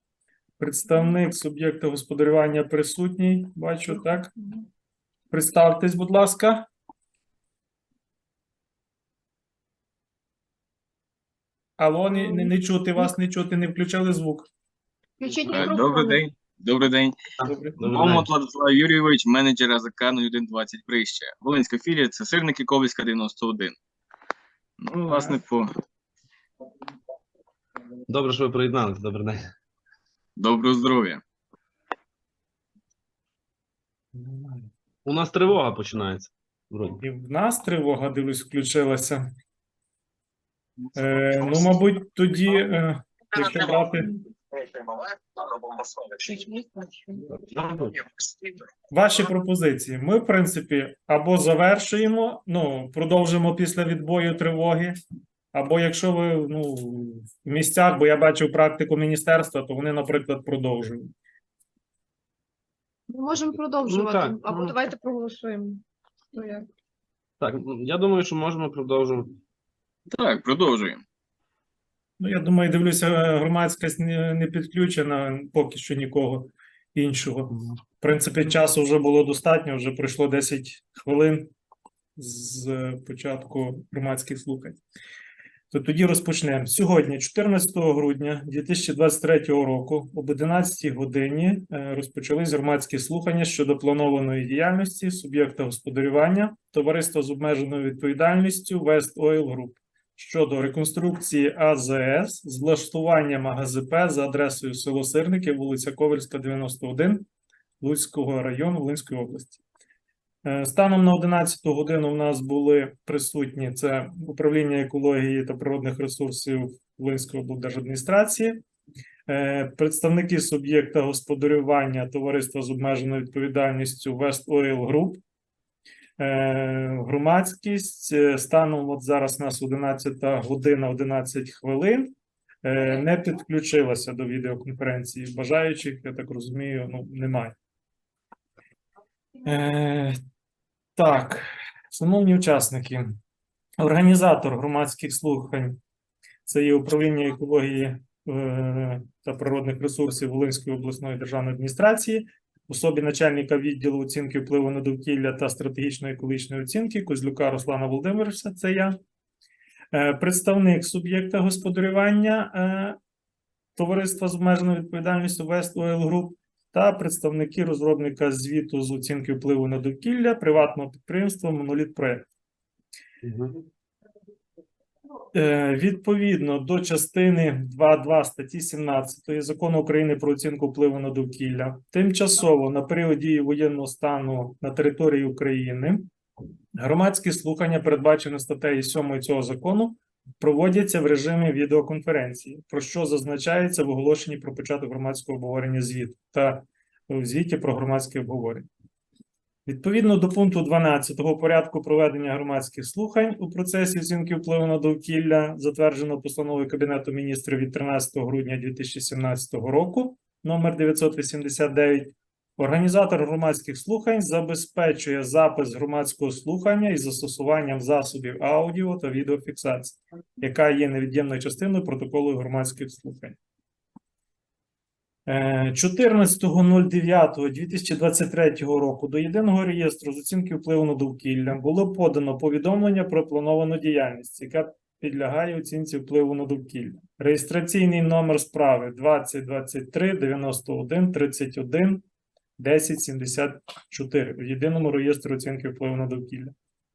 Представник суб'єкта господарювання присутній, бачу, так? Представтесь, будь ласка. Алло, не, не, не чути вас, не чути, не включали звук. Включіть Е, мікрофон. Добрий день. Добрий день. Момот Владислав Юрійович, менеджер АЗК 0120 Прище. Волинська філія, це сирники Ковальська 91. Ну, власне, по Добре, що ви приєдналися. Добрий день. доброго здоров'я. У нас тривога починається. Вроді. І в нас тривога, дивлюсь, включилася. Е, ну, мабуть, тоді, е, якщо брати ваші пропозиції, ми, в принципі, або завершуємо, ну, продовжимо після відбою тривоги, або якщо ви ну, в місцях, бо я бачив практику міністерства, то вони, наприклад, продовжують. Ми можемо продовжувати. так, Або ну. давайте проголосуємо. Ну, як? Так, ну, я думаю, що можемо продовжувати. Так, продовжуємо. Ну, я думаю, дивлюся, громадськість не, не підключена поки що нікого іншого. В принципі, часу вже було достатньо, вже пройшло 10 хвилин з початку громадських слухань. То тоді розпочнемо. Сьогодні, 14 грудня 2023 року, об 11 годині е, розпочались громадські слухання щодо планованої діяльності суб'єкта господарювання товариства з обмеженою відповідальністю West Oil Group щодо реконструкції АЗС з влаштуванням АГЗП за адресою село Сирники, вулиця Ковельська, 91, Луцького району Волинської області. Е, Станом на 11 годину в нас були присутні це управління екології та природних ресурсів Волинської облдержадміністрації, е, представники суб'єкта господарювання товариства з обмеженою відповідальністю West Oil Group, Е, громадськість станом от зараз у нас 11 година 11 хвилин не підключилася до відеоконференції. Бажаючих, я так розумію, ну немає. Так, шановні учасники, організатор громадських слухань це є управління екології е, та природних ресурсів Волинської обласної державної адміністрації особі начальника відділу оцінки впливу на довкілля та стратегічної екологічної оцінки Козлюка Руслана Володимировича, це я. Е, Представник суб'єкта господарювання е, товариства з обмеженою відповідальністю West Oil Group та представники розробника звіту з оцінки впливу на довкілля приватного підприємства Моноліт Проект. Е, Відповідно до частини 2.2 статті 17 Закону України про оцінку впливу на довкілля, тимчасово на період дії воєнного стану на території України громадські слухання, передбачені статтею 7 цього закону, проводяться в режимі відеоконференції, про що зазначається в оголошенні про початок громадського обговорення звіту та в звіті про громадське обговорення. Відповідно до пункту 12 порядку проведення громадських слухань у процесі оцінки впливу на довкілля, затвердженого постановою Кабінету міністрів від 13 грудня 2017 року, номер 989, організатор громадських слухань забезпечує запис громадського слухання із застосуванням засобів аудіо та відеофіксації, яка є невід'ємною частиною протоколу громадських слухань. Е, 14.09.2023 року до єдиного реєстру з оцінки впливу на довкілля було подано повідомлення про плановану діяльність, яка підлягає оцінці впливу на довкілля. Реєстраційний номер справи 2023 91 31 1074 в єдиному реєстрі оцінки впливу на довкілля.